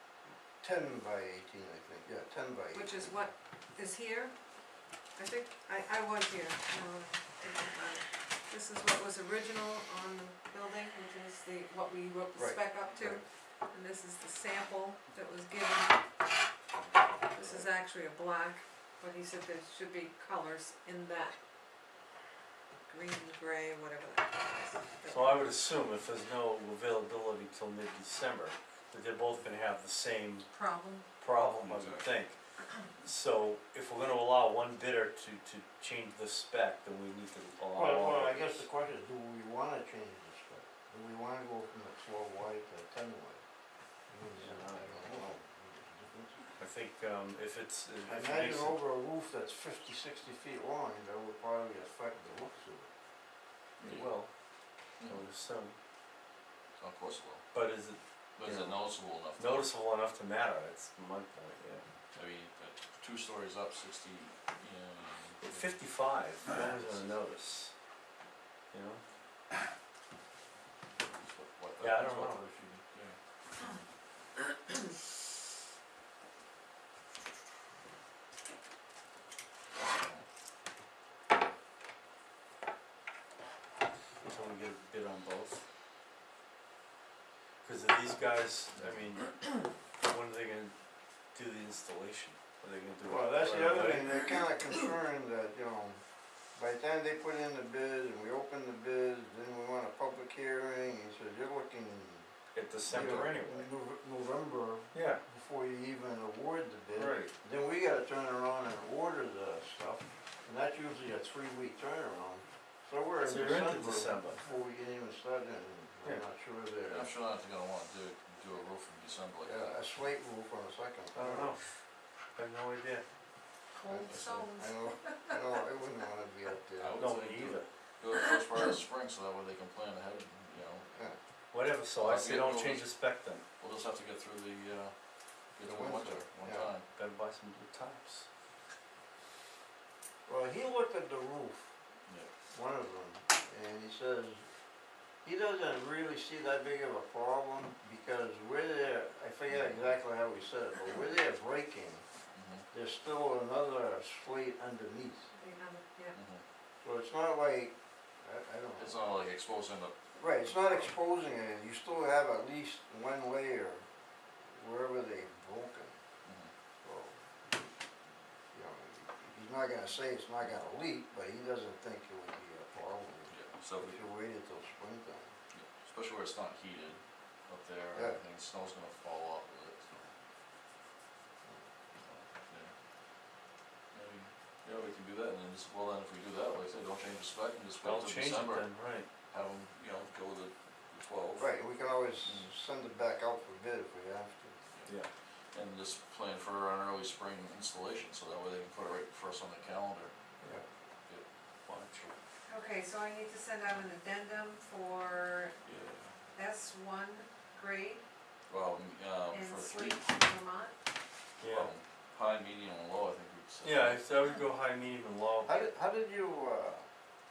ten by eighteen, I think, yeah, ten by eighteen. Which is what is here, I think, I, I was here, um, this is what was original on the building, which is the, what we wrote the Right, spec up to. right. And this is the sample that was given. This is actually a black, but he said there should be colors in that green, gray, whatever that color is. So I would assume if there's no availability till mid-December, that they're both gonna have the same Problem. problem, I would think. So if we're gonna allow one bidder to, to change the spec, then we need to Well, allow all well, I bidders. guess the question is, do we wanna change the spec? Do we wanna go from the four wide to ten wide? I mean, Yeah, I don't know. I think, um, if it's, I if it makes Imagine it, over a roof that's fifty, sixty feet long, that would probably affect the looks of it. it will, I would assume, Of course it will, but is it but is it noticeable enough? to- noticeable enough to matter, it's my point, yeah. I mean, uh, two stories up, sixty, you know. Fifty-five, no one's gonna notice, you know? what- what the- Yeah, I don't what know. the- if you- yeah. Can we get a bid on both? Cause if these guys, I mean, when are they gonna do the installation? Are they gonna do it? Well, that's the right other thing, away? they're kinda concerned that, you know, by the time they put in the bid and we open the bid, then we want a public hearing, and so you're looking. At you December know, anyway. Nov- November Yeah, before you even award the bid. right. Then we gotta turn around and order the stuff, and that's usually a three-week turnaround, so we're in So you're December into December. before we can even start in, Yeah. I'm not sure there. I'm sure not gonna wanna do, do a roof in December like that. Yeah, a slate roof on a second. I don't know. I have no idea. Cold souls. I know, I know, I wouldn't wanna be up there. I would No, me say do it. either. Do it first part of spring, so that way they can plan ahead, you know, Whatever, so I Well, say get don't going. change the spec then. we'll just have to get through the, uh, get The through winter, winter, one yeah. time. Better buy some blue tops. Well, he looked at the roof, Yeah. one of them, and he says, he doesn't really see that big of a problem, because where they're, I forget exactly how he said it, but where they're breaking, Mhm, there's still another slate underneath. Yeah, mhm. So it's not like, I, I don't It's know, not like exposing the, right, it's not exposing it, you still have at least one layer wherever they've broken, mhm. so. You know, he's not gonna say it's not gonna leak, but he doesn't think it would be a problem yeah, if so we, you waited till springtime. yeah, especially where it's not heated up there, Yeah. everything, snow's gonna fall off of it, so. Yeah. Maybe, yeah, we can do that, and then, just- well, then if we do that, like I said, don't change the spec, and just wait I'll till change it then, December, right. have them, you know, go with the, the twelve. Right, we can always Mm. send it back out for bid if we have to. Yeah. And just plan for an early spring installation, so that way they can put it right first on the calendar. Watch. okay, so I need to send out an addendum for Yeah. S one grade Well, m- um, in for three, Sweet Vermont. Yeah. well, high, medium, and low, I think we'd say. Yeah, so I would go high, medium and low. How did, how did you, uh,